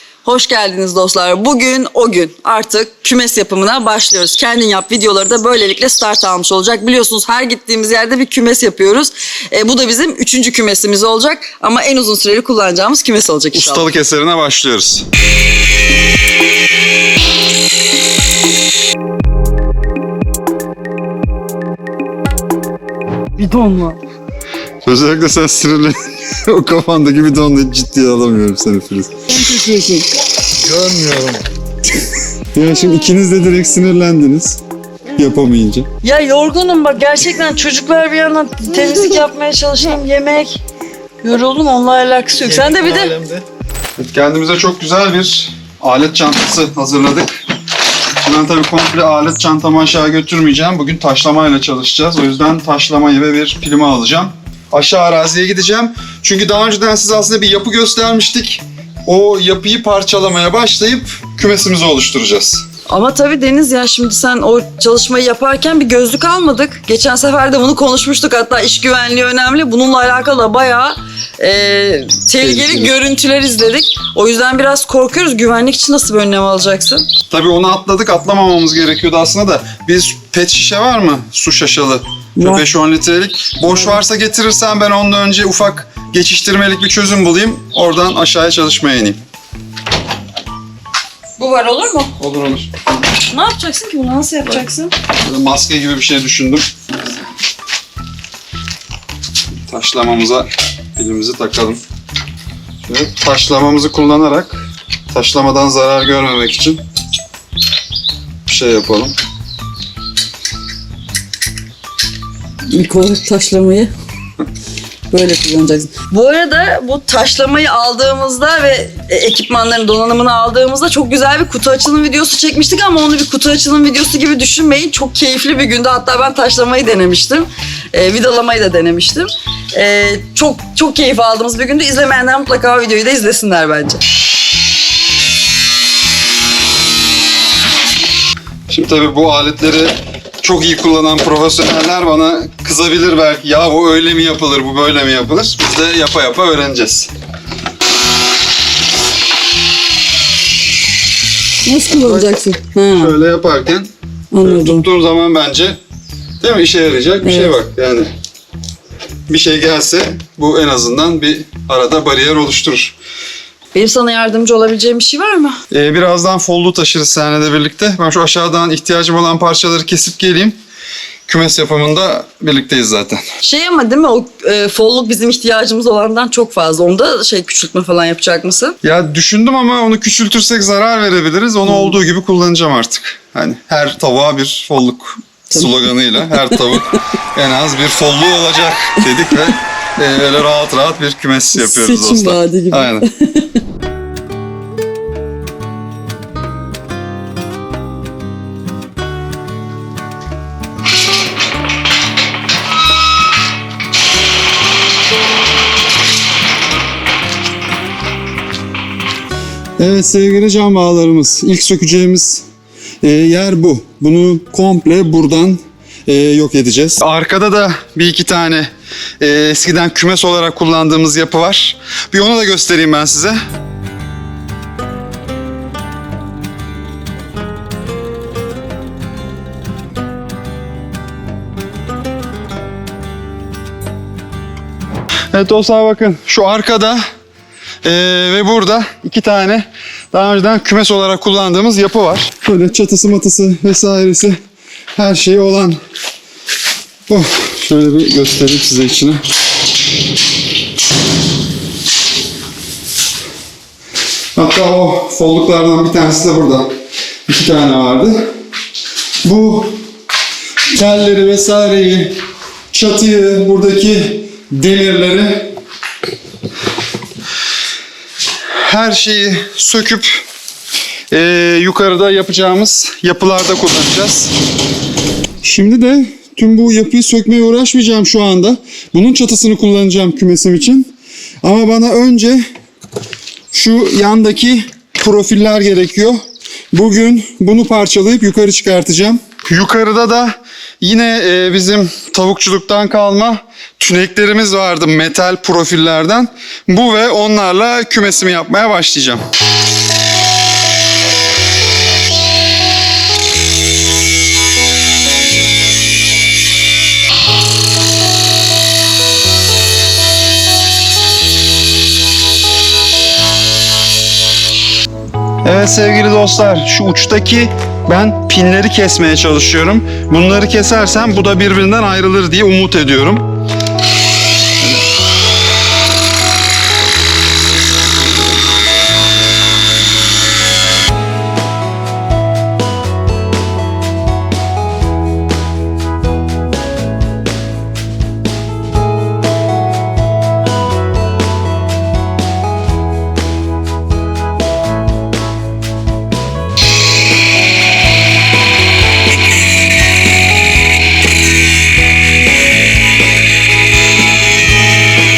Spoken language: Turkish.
Hoş geldiniz dostlar. Bugün o gün artık kümes yapımına başlıyoruz. Kendin yap videoları da böylelikle start almış olacak. Biliyorsunuz her gittiğimiz yerde bir kümes yapıyoruz. E, bu da bizim üçüncü kümesimiz olacak. Ama en uzun süreli kullanacağımız kümes olacak inşallah. Ustalık eserine başlıyoruz. Bidonla. Özellikle sen sinirli o kafandaki bidonla hiç ciddiye alamıyorum seni Filiz. Görmüyorum. Ya şimdi ikiniz de direkt sinirlendiniz yapamayınca. Ya yorgunum bak gerçekten çocuklar bir yandan temizlik yapmaya çalıştım yemek. Yoruldum onunla alakası yok. Sen de bir de. Kendimize çok güzel bir alet çantası hazırladık. Şimdi ben tabii komple alet çantamı aşağı götürmeyeceğim. Bugün taşlamayla çalışacağız. O yüzden taşlamayı ve bir filmi alacağım. Aşağı araziye gideceğim. Çünkü daha önceden size aslında bir yapı göstermiştik. O yapıyı parçalamaya başlayıp kümesimizi oluşturacağız. Ama tabii Deniz ya şimdi sen o çalışmayı yaparken bir gözlük almadık. Geçen sefer de bunu konuşmuştuk hatta iş güvenliği önemli. Bununla alakalı da bayağı e, tehlikeli Tehlikeli. görüntüler izledik. O yüzden biraz korkuyoruz. Güvenlik için nasıl bir önlem alacaksın? Tabii onu atladık atlamamamız gerekiyordu aslında da. Biz pet şişe var mı? Su şaşalı. Var. 5-10 litrelik. Boş varsa getirirsen ben ondan önce ufak geçiştirmelik bir çözüm bulayım. Oradan aşağıya çalışmaya ineyim. Bu var olur mu? Olur olur. Ne yapacaksın ki bunu? Nasıl yapacaksın? Böyle maske gibi bir şey düşündüm. Taşlamamıza elimizi takalım. Şöyle taşlamamızı kullanarak taşlamadan zarar görmemek için bir şey yapalım. İlk taşlamayı böyle kullanacaksın. Bu arada bu taşlamayı aldığımızda ve e, ekipmanların donanımını aldığımızda çok güzel bir kutu açılım videosu çekmiştik ama onu bir kutu açılım videosu gibi düşünmeyin. Çok keyifli bir gündü. Hatta ben taşlamayı denemiştim. E, vidalamayı da denemiştim. E, çok çok keyif aldığımız bir gündü. İzlemeyenler mutlaka videoyu da izlesinler bence. Şimdi tabii bu aletleri çok iyi kullanan profesyoneller bana kızabilir belki. Ya bu öyle mi yapılır, bu böyle mi yapılır? Biz de yapa yapa öğreneceğiz. Nasıl kullanacaksın? Şöyle yaparken böyle tuttuğum zaman bence değil mi işe yarayacak bir şey Evet. bak yani. Bir şey gelse bu en azından bir arada bariyer oluşturur. Benim sana yardımcı olabileceğim bir şey var mı? Ee, birazdan follu taşırız seninle birlikte. Ben şu aşağıdan ihtiyacım olan parçaları kesip geleyim. Kümes yapımında birlikteyiz zaten. Şey ama değil mi o e, folluk bizim ihtiyacımız olandan çok fazla. Onda şey küçültme falan yapacak mısın? Ya düşündüm ama onu küçültürsek zarar verebiliriz. Onu olduğu gibi kullanacağım artık. Hani her tavuğa bir folluk sloganıyla her tavuk en az bir folluğu olacak dedik ve e, öyle rahat rahat bir kümes yapıyoruz Seçim dostlar. vaadi gibi. Aynen. Evet sevgili can bağlarımız ilk sökeceğimiz e, yer bu. Bunu komple buradan e, yok edeceğiz. Arkada da bir iki tane e, eskiden kümes olarak kullandığımız yapı var. Bir onu da göstereyim ben size. Evet dostlar bakın şu arkada ee, ve burada iki tane daha önceden kümes olarak kullandığımız yapı var. Böyle çatısı matısı vesairesi her şeyi olan. Oh, şöyle bir göstereyim size içini. Hatta o folluklardan bir tanesi de burada. İki tane vardı. Bu telleri vesaireyi, çatıyı, buradaki demirleri her şeyi söküp eee, yukarıda yapacağımız yapılarda kullanacağız. Şimdi de tüm bu yapıyı sökmeye uğraşmayacağım şu anda. Bunun çatısını kullanacağım kümesim için. Ama bana önce şu yandaki profiller gerekiyor. Bugün bunu parçalayıp yukarı çıkartacağım. Yukarıda da Yine e, bizim tavukçuluktan kalma tüneklerimiz vardı metal profillerden. Bu ve onlarla kümesimi yapmaya başlayacağım. Evet sevgili dostlar şu uçtaki ben pinleri kesmeye çalışıyorum. Bunları kesersem bu da birbirinden ayrılır diye umut ediyorum.